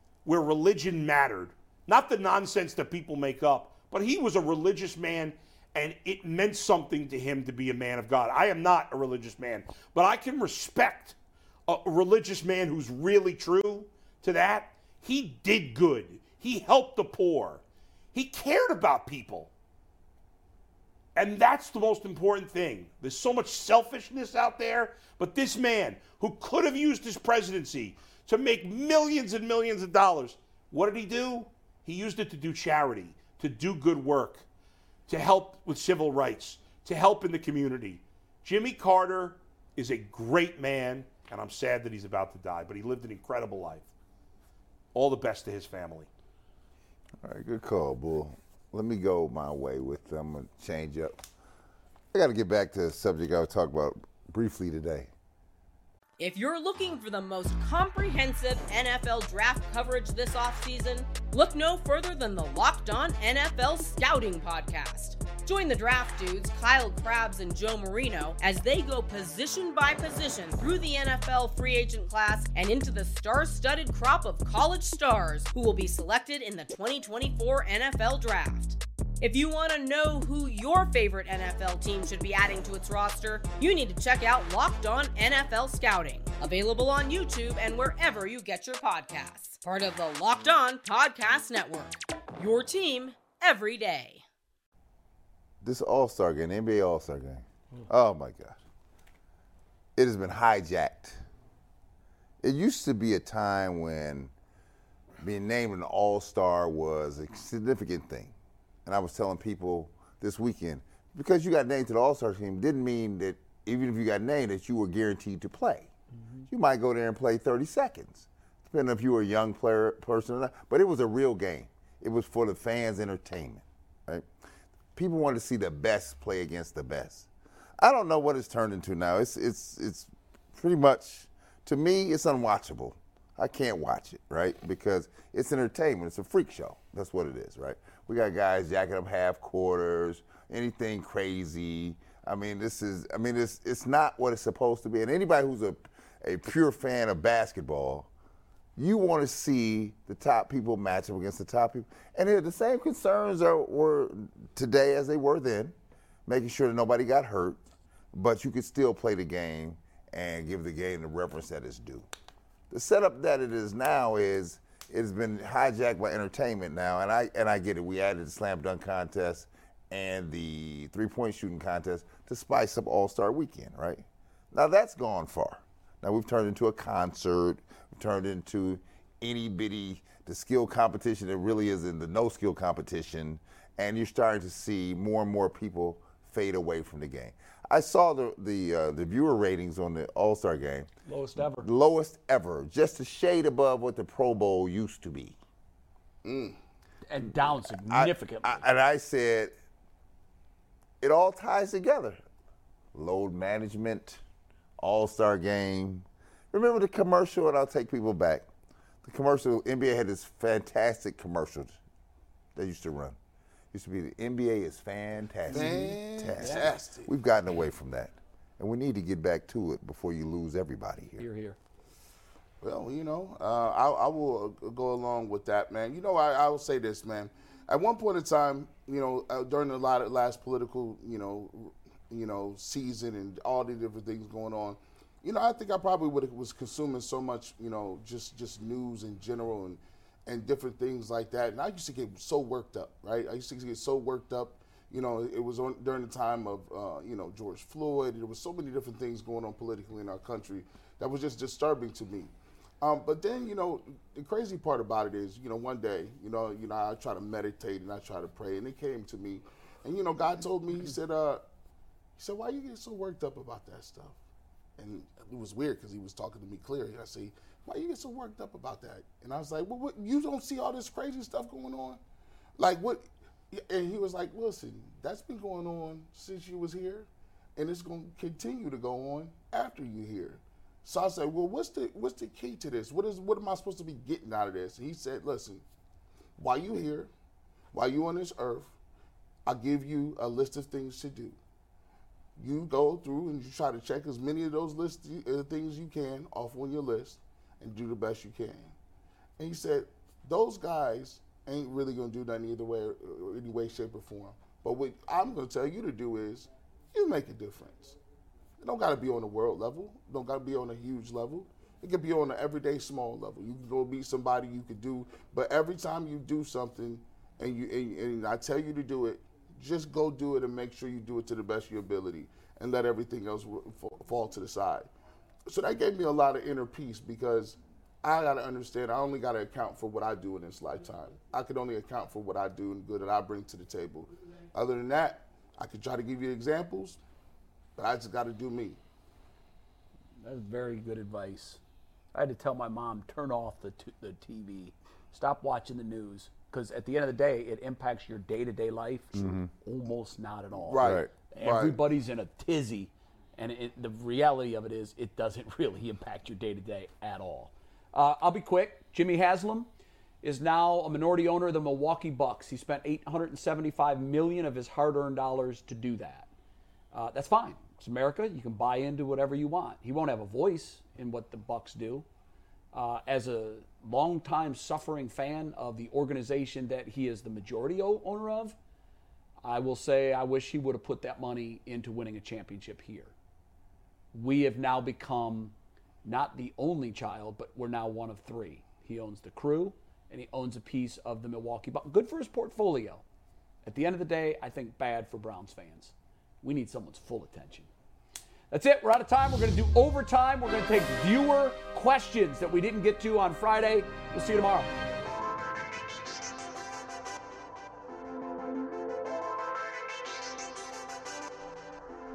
where religion mattered, not the nonsense that people make up. But he was a religious man, and it meant something to him to be a man of God. I am not a religious man, but I can respect a a religious man who's really true to that. He did good. He helped the poor. He cared about people. And that's the most important thing. There's so much selfishness out there, but this man who could have used his presidency to make millions and millions of dollars, what did he do? He used it to do charity, to do good work, to help with civil rights, to help in the community. Jimmy Carter is a great man, and I'm sad that he's about to die, but he lived an incredible life. All the best to his family. All right, good call, Bull. Let me go my way with I'm gonna change up. I got to get back to a subject I was talking about briefly today. If you're looking for the most comprehensive NFL draft coverage this offseason, look no further than the Locked On NFL Scouting Podcast. Join the draft dudes, Kyle Krabs and Joe Marino, as they go position by position through the NFL free agent class and into the star studded crop of college stars who will be selected in the 2024 NFL Draft. If you want to know who your favorite NFL team should be adding to its roster, you need to check out Locked On NFL Scouting, available on YouTube and wherever you get your podcasts. Part of the Locked On Podcast Network. Your team every day. This All Star game, NBA All Star game. Oh my gosh, it has been hijacked. It used to be a time when being named an All Star was a significant thing, and I was telling people this weekend because you got named to the All Star team didn't mean that even if you got named that you were guaranteed to play. You might go there and play 30 seconds, depending if you were a young player person or not. But it was a real game. It was for the fans' entertainment, right? people want to see the best play against the best. I don't know what it's turned into now. It's it's it's pretty much to me it's unwatchable. I can't watch it, right? Because it's entertainment. It's a freak show. That's what it is, right? We got guys jacking up half quarters, anything crazy. I mean, this is I mean it's it's not what it's supposed to be. And anybody who's a a pure fan of basketball you want to see the top people match up against the top people. And they're the same concerns are, were today as they were then, making sure that nobody got hurt, but you could still play the game and give the game the reference that it's due. The setup that it is now is it's been hijacked by entertainment now, and I and I get it. We added the slam dunk contest, and the three point shooting contest to spice up All Star weekend, right? Now that's gone far. Now we've turned into a concert, we've turned into itty bitty, the skill competition that really isn't the no skill competition, and you're starting to see more and more people fade away from the game. I saw the the uh, the viewer ratings on the All Star game, Lowest ever. lowest ever, just a shade above what the Pro Bowl used to be. And down significantly. I, and I said, it all ties together. Load management, All Star game. Remember the commercial, and I'll take people back. The commercial, NBA had this fantastic commercial they used to run. Used to be the NBA is fantastic. Fantastic. We've gotten away from that. And we need to get back to it before you lose everybody here. here, here. Well, you know, uh, I, I will uh, go along with that, man. You know, I, I will say this, man. At one point in time, you know, uh, during a lot of last political, you know, you know, season and all the different things going on, you know, I think I probably would have was consuming so much, you know, just just news in general and and different things like that. And I used to get so worked up, right? I used to get so worked up. You know, it was on during the time of uh, you know George Floyd. There was so many different things going on politically in our country that was just disturbing to me. Um, but then you know the crazy part about it is you know one day you know you know I try to meditate and I try to pray and it came to me, and you know God told me He said uh, He said why you get so worked up about that stuff? and it was weird because he was talking to me clearly. I say, "Why you get so worked up about that?" And I was like, "Well, what, you don't see all this crazy stuff going on, like what?" And he was like, "Listen, that's been going on since you was here, and it's going to continue to go on after you here." So I said, "Well, what's the what's the key to this? What is what am I supposed to be getting out of this?" And he said, "Listen, while you here, while you on this earth, I give you a list of things to do." you go through and you try to check as many of those list uh, things you can off on your list and do the best you can. And he said, those guys ain't really gonna do nothing either way, or any way, shape, or form. But what I'm gonna tell you to do is, you make a difference. It don't gotta be on a world level. It don't gotta be on a huge level. It could be on an everyday small level. You can go be somebody you could do, but every time you do something, and you and, and I tell you to do it, just go do it and make sure you do it to the best of your ability and let everything else w- fa- fall to the side. So that gave me a lot of inner peace because I got to understand I only got to account for what I do in this lifetime. I could only account for what I do and good that I bring to the table. Other than that, I could try to give you examples, but I just got to do me. That's very good advice. I had to tell my mom turn off the t- the TV, stop watching the news, because at the end of the day, it impacts your day to day life almost not at all. Right, Right. Everybody's in a tizzy, and it, the reality of it is, it doesn't really impact your day to day at all. Uh, I'll be quick. Jimmy Haslam is now a minority owner of the Milwaukee Bucks. He spent 875 million of his hard-earned dollars to do that. Uh, that's fine. It's America. You can buy into whatever you want. He won't have a voice in what the Bucks do. Uh, as a longtime suffering fan of the organization that he is the majority o- owner of, I will say I wish he would have put that money into winning a championship here. We have now become not the only child, but we're now one of three. He owns the crew and he owns a piece of the Milwaukee Bucks. Good for his portfolio. At the end of the day, I think bad for Browns fans. We need someone's full attention. That's it. We're out of time. We're going to do overtime. We're going to take viewer questions that we didn't get to on Friday. We'll see you tomorrow.